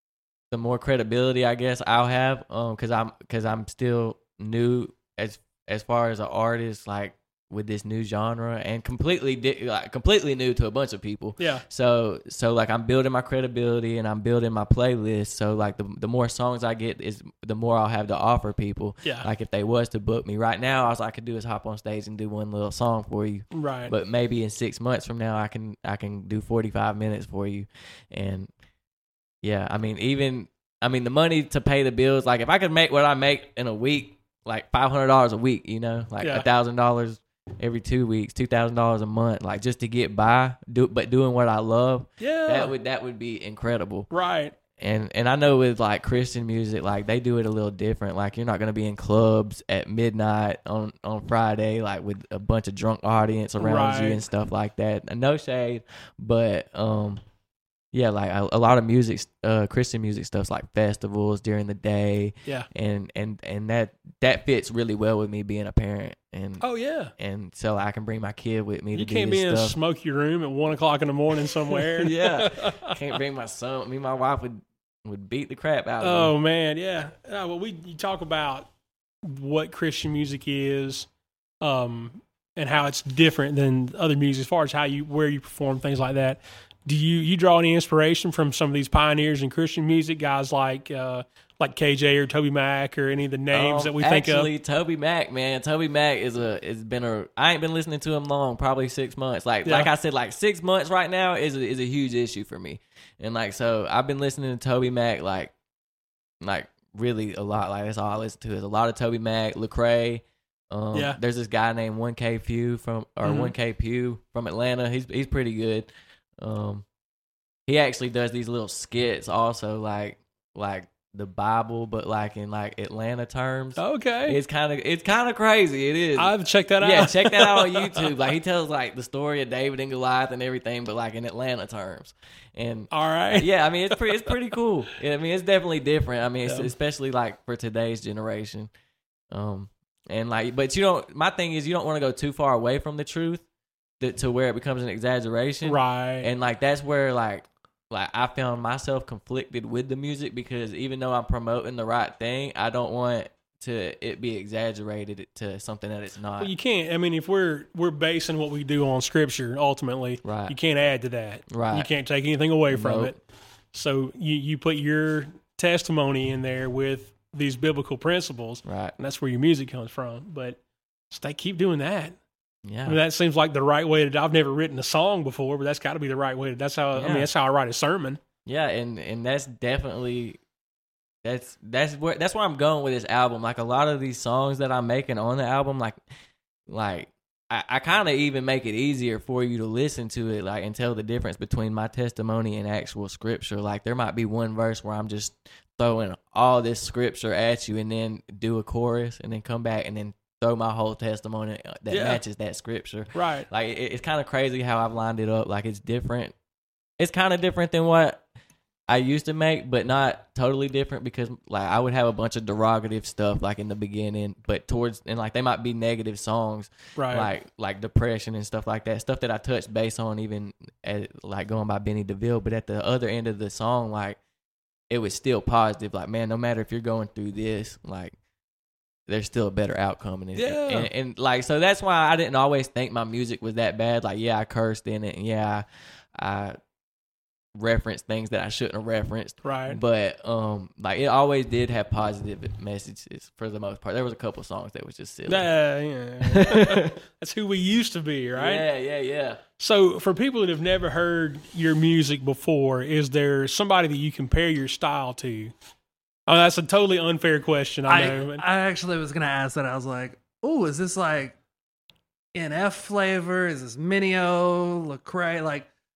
the more credibility I guess I'll have. Um, because I'm because I'm still new as as far as an artist, like with this new genre, and completely di- like completely new to a bunch of people. yeah, So so like I'm building my credibility and I'm building my playlist. So like the the more songs I get is the more I'll have to offer people. yeah. Like if they was to book me right now, all I could do is hop on stage and do one little song for you right. but maybe in six months from now i can i can do 45 minutes for you and yeah i mean even i mean the money to pay the bills like if i could make what i make in a week like $500 a week you know like a thousand dollars every two weeks two thousand dollars a month like just to get by do but doing what i love yeah, that would that would be incredible right. and and I know with like Christian music, like they do it a little different. Like you're not gonna be in clubs at midnight on on Friday, like with a bunch of drunk audience around you and stuff like that. No shade, but um, yeah, like a, a lot of music, uh, Christian music stuff's like festivals during the day, Yeah. and and and that that fits really well with me being a parent, and Oh yeah. and so I can bring my kid with me You to do can't be in a stuff. smoky room at one o'clock in the morning somewhere. yeah, can't bring my son. Me, and my wife would would beat the crap out of. Oh man, yeah. Uh, well, we you talk about what Christian music is, um, and how it's different than other music as far as how you where you perform things like that. Do you you draw any inspiration from some of these pioneers in Christian music, guys like uh, like KJ or Toby Mac or any of the names Um, that we think of? actually, Toby Mac, man, Toby Mac is a has been a. I ain't been listening to him long, probably six months. Like Yeah. like I said, like six months right now is a, is a huge issue for me, and like so I've been listening to Toby Mac like like really a lot. Like that's all I listen to is a lot of Toby Mac, Lecrae. Um, Yeah. there's this guy named One K Phew from or Mhm. One K Phew from Atlanta. He's he's pretty good. Um, he actually does these little skits also, like like the Bible, but like in like Atlanta terms. Okay, It's kind of it's kind of crazy. It is. I've checked that out. yeah, check that out on YouTube. Like he tells like the story of David and Goliath and everything, but like in Atlanta terms. And All right. yeah, I mean it's pretty it's pretty cool. I mean it's definitely different. I mean it's, Yeah. especially like for today's generation. Um and like but you don't my thing is you don't want to go too far away from the truth that, to where it becomes an exaggeration. Right. And like that's where like like I found myself conflicted with the music because even though I'm promoting the right thing, I don't want to it be exaggerated to something that it's not. Well, you can't. I mean, if we're we're basing what we do on scripture, ultimately, Right. you can't add to that. Right. You can't take anything away from Nope. it. So you you put your testimony in there with these biblical principles, right. and that's where your music comes from. But stay keep doing that. Yeah. I mean, that seems like the right way to. I've never written a song before, but that's got to be the right way. To, that's how. I mean, that's how I write a sermon. Yeah, and and that's definitely that's that's where that's where I'm going with this album. Like a lot of these songs that I'm making on the album, like like I, I kind of even make it easier for you to listen to it, like and tell the difference between my testimony and actual scripture. Like there might be one verse where I'm just throwing all this scripture at you, and then do a chorus, and then come back and then throw my whole testimony uh, that Yeah. matches that scripture. Right. Like it, it's kind of crazy how I've lined it up. Like it's different. It's kind of different than what I used to make, but not totally different because like I would have a bunch of derogative stuff like in the beginning, but towards and like they might be negative songs, Right. Like like depression and stuff like that, stuff that I touched base on even at, like going by Benny DeVille. But at the other end of the song, like it was still positive. Like man, no matter if you're going through this, like there's still a better outcome in it. Yeah. And, and like so that's why I didn't always think my music was that bad. Like yeah, I cursed in it, and yeah, I, I referenced things that I shouldn't have referenced. Right. But um, like it always did have positive messages for the most part. There was a couple songs that was just silly. Yeah, yeah. That's who we used to be, right? Yeah, yeah, yeah. So, for people that have never heard your music before, is there somebody that you compare your style to? Oh, that's a totally unfair question. I know. I, but- I actually was gonna ask that. I was like, "Oh, is this like NF flavor? Is this Mineo, Lecrae? Like,